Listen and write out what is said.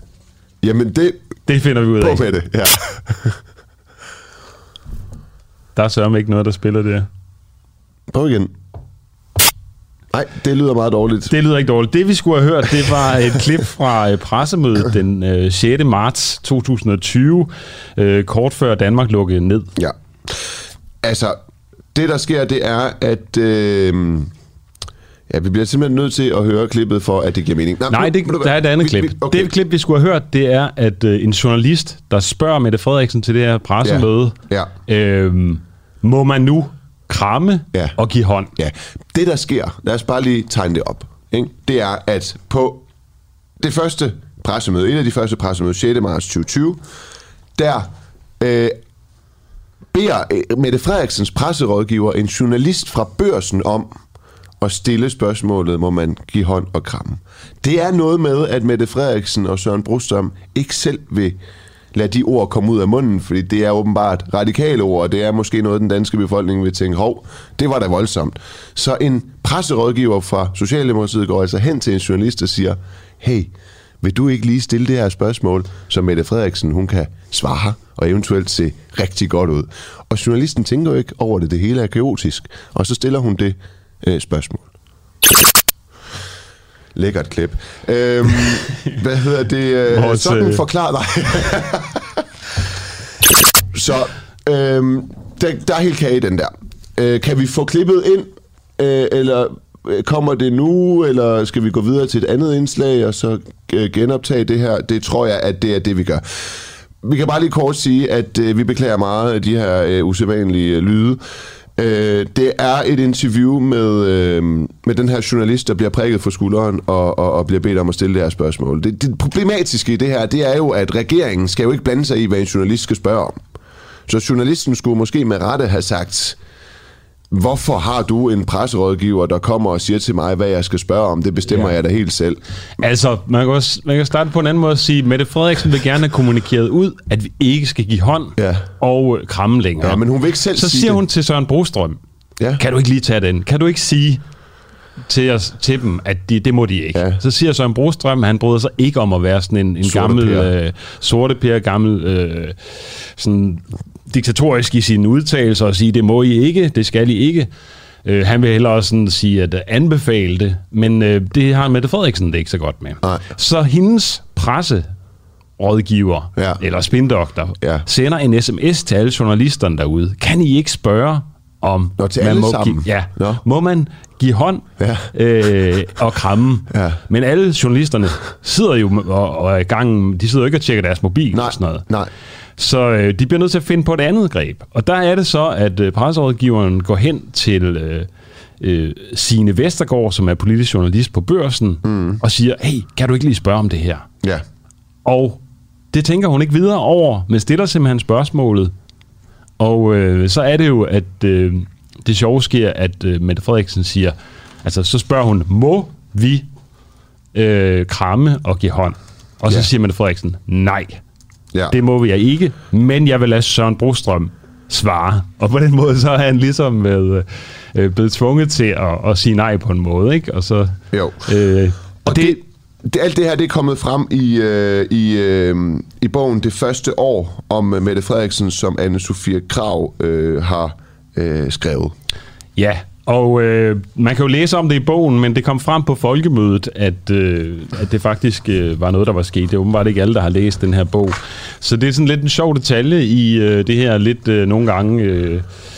Jamen, det... Det finder vi ud På af. med det, ja. Der er sørme ikke noget, der spiller det. Prøv igen. Nej, det lyder meget dårligt. Det lyder ikke dårligt. Det vi skulle have hørt, det var et klip fra øh, pressemødet den øh, 6. marts 2020, øh, kort før Danmark lukkede ned. Ja. Altså, det der sker, det er, at... Øh, ja, vi bliver simpelthen nødt til at høre klippet for, at det giver mening. Nej, det, ved du der er et andet Vi- klip. vi- okay. Det klip, vi skulle have hørt, det er, at øh, en journalist, der spørger Mette Frederiksen til det her pressemøde, Ja. Øhm, må man nu kramme Ja. og give hånd? Ja, det der sker, lad os bare lige tegne det op, ikke? det er, at på det første pressemøde, et af de første pressemøder, 6. marts 2020, der øh, beder øh, Mette Frederiksens presserådgiver en journalist fra børsen om at stille spørgsmålet, må man give hånd og kramme. Det er noget med, at Mette Frederiksen og Søren Brostrøm ikke selv vil lade de ord komme ud af munden, fordi det er åbenbart radikale ord, og det er måske noget, den danske befolkning vil tænke, hov, det var da voldsomt. Så en presserådgiver fra Socialdemokratiet går altså hen til en journalist og siger, hey, vil du ikke lige stille det her spørgsmål, så Mette Frederiksen hun kan svare og eventuelt se rigtig godt ud. Og journalisten tænker jo ikke over det, det hele er kaotisk, og så stiller hun det øh, spørgsmål. Lækkert klip. Øhm, hvad hedder det? Øh, Vores, sådan øh, forklar dig. så øhm, der, der er helt kage i den der. Øh, kan vi få klippet ind, øh, eller øh, kommer det nu, eller skal vi gå videre til et andet indslag, og så øh, genoptage det her? Det tror jeg, at det er det, vi gør. Vi kan bare lige kort sige, at øh, vi beklager meget af de her øh, usædvanlige lyde. Øh, det er et interview med, øh, med den her journalist, der bliver prikket for skulderen og, og, og bliver bedt om at stille det her spørgsmål. Det, det problematiske i det her, det er jo, at regeringen skal jo ikke blande sig i, hvad en journalist skal spørge om. Så journalisten skulle måske med rette have sagt, hvorfor har du en presserådgiver, der kommer og siger til mig, hvad jeg skal spørge om? Det bestemmer ja. jeg da helt selv. Altså, man kan, også, man kan starte på en anden måde og sige, Mette Frederiksen vil gerne have kommunikeret ud, at vi ikke skal give hånd Ja. og øh, kramme længere. Ja, men hun vil ikke selv Så sige siger det. hun til Søren Brostrøm, Ja. kan du ikke lige tage den? Kan du ikke sige til, os, til dem, at de, det må de ikke? Ja. Så siger Søren Brostrøm, at han bryder sig ikke om at være sådan en, en Sorte gammel Per. øh, sorte per, gammel øh, sådan diktatorisk i sine udtalelser og sige, det må I ikke, det skal I ikke. Øh, han vil hellere sådan sige, at øh, anbefale det, men øh, det har Mette Frederiksen det ikke så godt med. Nej. Så hendes presse rådgiver, Ja. eller spindoktor, Ja. sender en sms til alle journalisterne derude. Kan I ikke spørge om... Nå, til man alle må sammen? Give, ja. Nå. Må man give hånd Ja. øh, og kramme? Ja. Men alle journalisterne sidder jo og, og er i gang... De sidder jo ikke og tjekker deres mobil Nej, og sådan noget. nej. Så øh, de bliver nødt til at finde på et andet greb. Og der er det så, at øh, presserådgiveren går hen til øh, øh, Signe Vestergaard, som er politisk journalist på børsen, mm. og siger, hey, kan du ikke lige spørge om det her? Ja. Og det tænker hun ikke videre over, men stiller simpelthen spørgsmålet. Og øh, så er det jo, at øh, det sjove sker, at øh, Mette Frederiksen siger, altså så spørger hun, må vi øh, kramme og give hånd? Og så Ja. siger Mette Frederiksen, nej, Ja. det må jeg ikke, men jeg vil lade Søren Brostrøm svare. Og på den måde, så er han ligesom med, øh, blevet tvunget til at, at sige nej på en måde, ikke? Og så... Jo. Øh, Og det, det, alt det her det er kommet frem i, øh, i, øh, i bogen Det første år om øh, Mette Frederiksen, som Anne-Sophie Krav øh, har øh, skrevet. Ja, og øh, man kan jo læse om det i bogen, men det kom frem på folkemødet, at, øh, at det faktisk øh, var noget, der var sket. Det er åbenbart ikke alle, der har læst den her bog. Så det er sådan lidt en sjov detalje i øh, det her lidt øh, nogle gange... Øh,